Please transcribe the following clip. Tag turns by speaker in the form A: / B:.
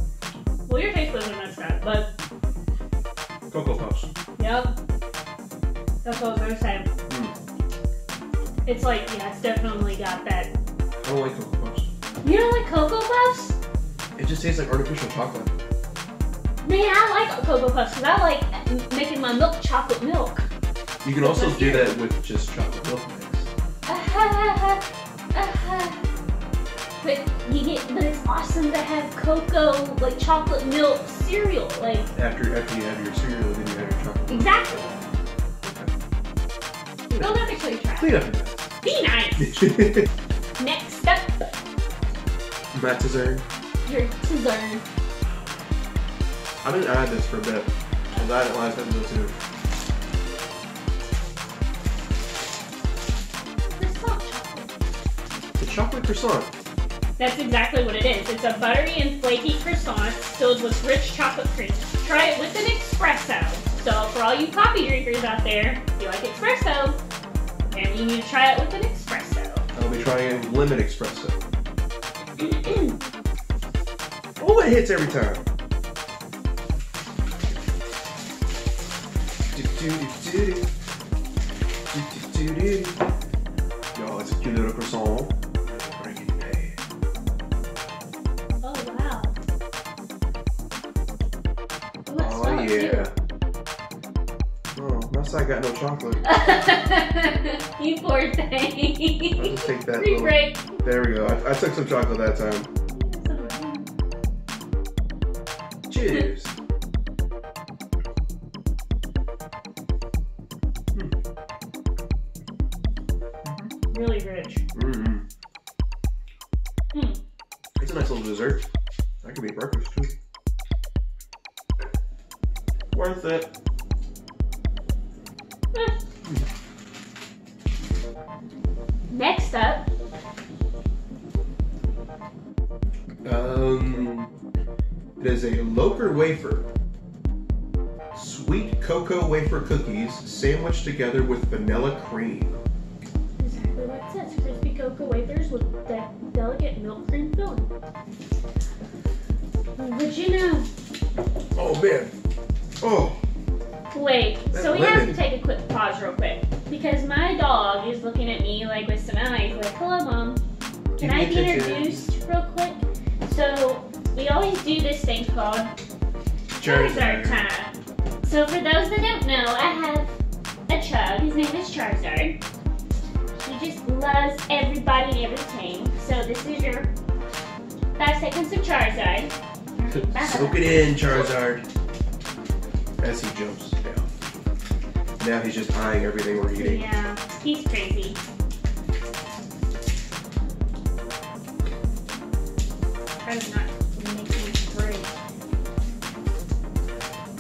A: That's what I was gonna say.
B: Mm.
A: It's like, yeah, it's definitely got that.
B: I don't like Cocoa Puffs.
A: You don't like Cocoa Puffs?
B: It just tastes like artificial chocolate.
A: Man, I like Cocoa Puffs because I like making my milk chocolate milk.
B: You can also do that with just chocolate milk mix.
A: But you get, but it's awesome to have cocoa, like chocolate milk cereal, like
B: After after you have your cereal, then you have your chocolate.
A: exactly.
B: Okay.
A: No, that makes another try.
B: Clean up
A: Be nice. Next up,
B: Matt dessert.
A: your dessert.
B: I didn't add this for a bit. I was at it last episode too.
A: Croissant chocolate.
B: The chocolate croissant.
A: That's exactly what it is. It's a buttery and flaky croissant filled with rich chocolate cream. Try it with an espresso. So for all you coffee drinkers out there, if you like espresso, then you need to try it with an espresso.
B: I'll be trying lemon espresso. Oh, it hits every time. Do-do-do-do-do. Do-do-do-do-do. Yeah. Oh, my side got no chocolate.
A: you poor thing.
B: I'll just take that
A: Free
B: little.
A: break.
B: There we go. I, I took some chocolate that time. Cheers.
A: Really rich.
B: Mm-hmm.
A: Hmm.
B: It's a nice little dessert. That could be breakfast too. Worth it.
A: Next up,
B: Um, it is a Loacker wafer. Sweet cocoa wafer cookies sandwiched together with vanilla cream.
A: exactly what it says. Crispy cocoa wafers with de- delicate milk cream filling. But you know,
B: Oh man. Oh.
A: wait, so
B: That
A: we have to take a quick pause real quick. Because my dog is looking at me like with some eyes, like, hello mom, can
B: me
A: I be
B: attention."
A: introduced real quick? So, we always do this thing called Charizard time. So for those that don't know, I have a chug. His name is Charizard. He just loves everybody and everything. So this is your five seconds of Charizard.
B: Soak it in, Charizard. As he jumps down. Now he's just eyeing everything we're eating.
A: Yeah, he's crazy. Try to not make me.